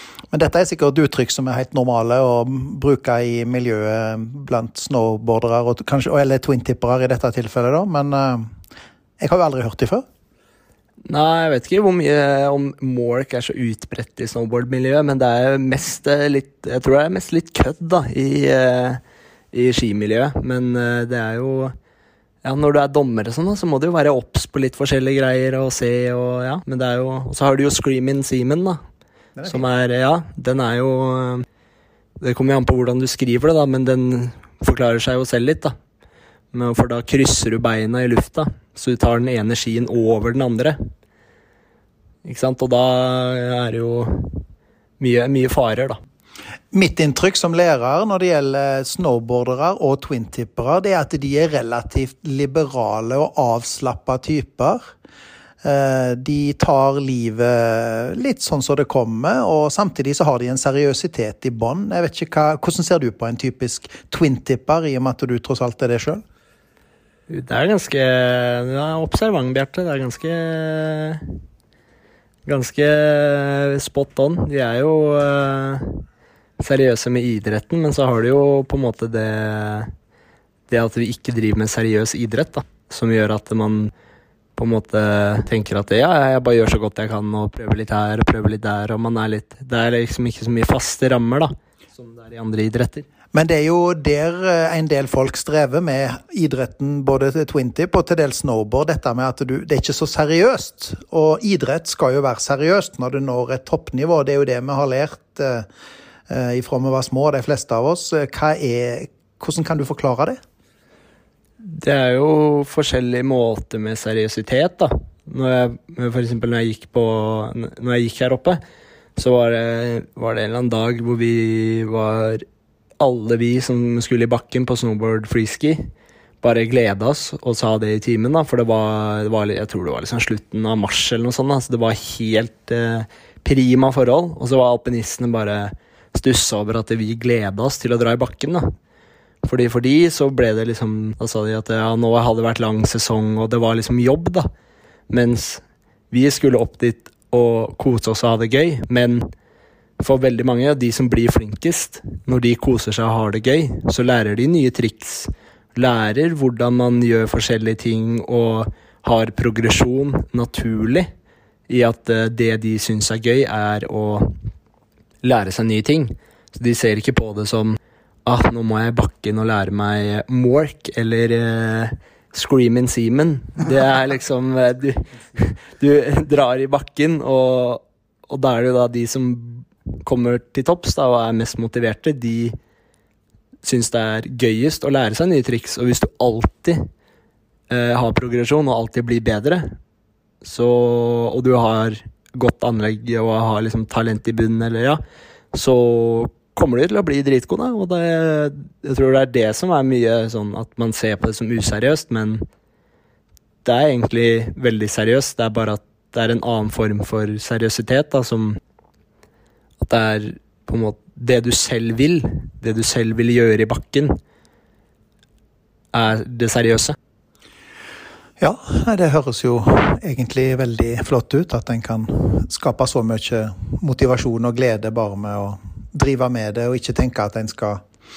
Men dette er sikkert uttrykk som er helt normale å bruke i miljøet blant snowboardere, og kanskje, eller twintippere i dette tilfellet, da. Men uh, jeg har jo aldri hørt det før. Nei, jeg vet ikke hvor mye om Mork er så utbredt i snowboardmiljøet, men det er mest eh, litt Jeg tror det er mest litt kødd, da, i uh, i skimiljøet. Men eh, det er jo ja, når du er dommer og sånn, så må du jo være obs på litt forskjellige greier og se og ja. Men det er jo Og så har du jo Screamin' Seaman, da. Er som er Ja, den er jo Det kommer jo an på hvordan du skriver det, da, men den forklarer seg jo selv litt, da. For da krysser du beina i lufta, så du tar den ene skien over den andre. Ikke sant? Og da er det jo mye, mye farer, da. Mitt inntrykk som lærer når det gjelder snowboardere og twintippere, det er at de er relativt liberale og avslappa typer. Eh, de tar livet litt sånn som det kommer, og samtidig så har de en seriøsitet i bånn. Hvordan ser du på en typisk twintipper, i og med at du tross alt er det sjøl? Det er ganske ja, observant, Bjarte. Det er ganske Ganske spot on. De er jo uh seriøse med idretten, men så har du jo på en måte det Det at vi ikke driver med seriøs idrett, da, som gjør at man på en måte tenker at ja, jeg bare gjør så godt jeg kan og prøver litt her og prøver litt der, og man er litt Det er liksom ikke så mye faste rammer, da, som det er i andre idretter. Men det er jo der eh, en del folk strever med idretten, både twintip og til dels snowboard. Dette med at du, det er ikke så seriøst. Og idrett skal jo være seriøst når du når et toppnivå. Det er jo det vi har lært Eh, ifra vi var små, de fleste av oss. Eh, er, hvordan kan du forklare det? Det er jo forskjellige måter med seriøsitet, da. Når jeg, for eksempel når jeg gikk, på, når jeg gikk her oppe, så var det, var det en eller annen dag hvor vi var Alle vi som skulle i bakken på snowboard freeski, bare gleda oss og sa det i timen, da. For det var, det var, jeg tror det var liksom slutten av mars eller noe sånt. Da. Så det var helt eh, prima forhold. Og så var alpinistene bare stussa over at vi gleda oss til å dra i bakken. da. Fordi for de så ble det liksom Da sa de at ja, nå hadde det vært lang sesong, og det var liksom jobb, da. Mens vi skulle opp dit og kose oss og ha det gøy. Men for veldig mange av de som blir flinkest, når de koser seg og har det gøy, så lærer de nye triks. Lærer hvordan man gjør forskjellige ting og har progresjon naturlig i at eh, det de syns er gøy, er å lære seg nye ting. Så de ser ikke på det som ah, nå må jeg i bakken og lære meg Mork eller uh, Screamin' Seaman. Det er liksom uh, du, du, drar i bakken, og, og da er det jo da de som kommer til topps da, og er mest motiverte, de syns det er gøyest å lære seg nye triks. Og hvis du alltid eh, har progresjon og alltid blir bedre, så, og du har godt anlegg og har liksom talent i bunnen, eller ja, så kommer du til å bli dritgode. Og det, jeg tror det er det som er mye sånn at man ser på det som useriøst, men det er egentlig veldig seriøst. Det er bare at det er en annen form for seriøsitet, da, som At det er på en måte det du selv vil, det du selv vil gjøre i bakken, er det seriøse. Ja, det høres jo egentlig veldig flott ut at en kan skape så mye motivasjon og glede bare med å drive med det, og ikke tenke at en skal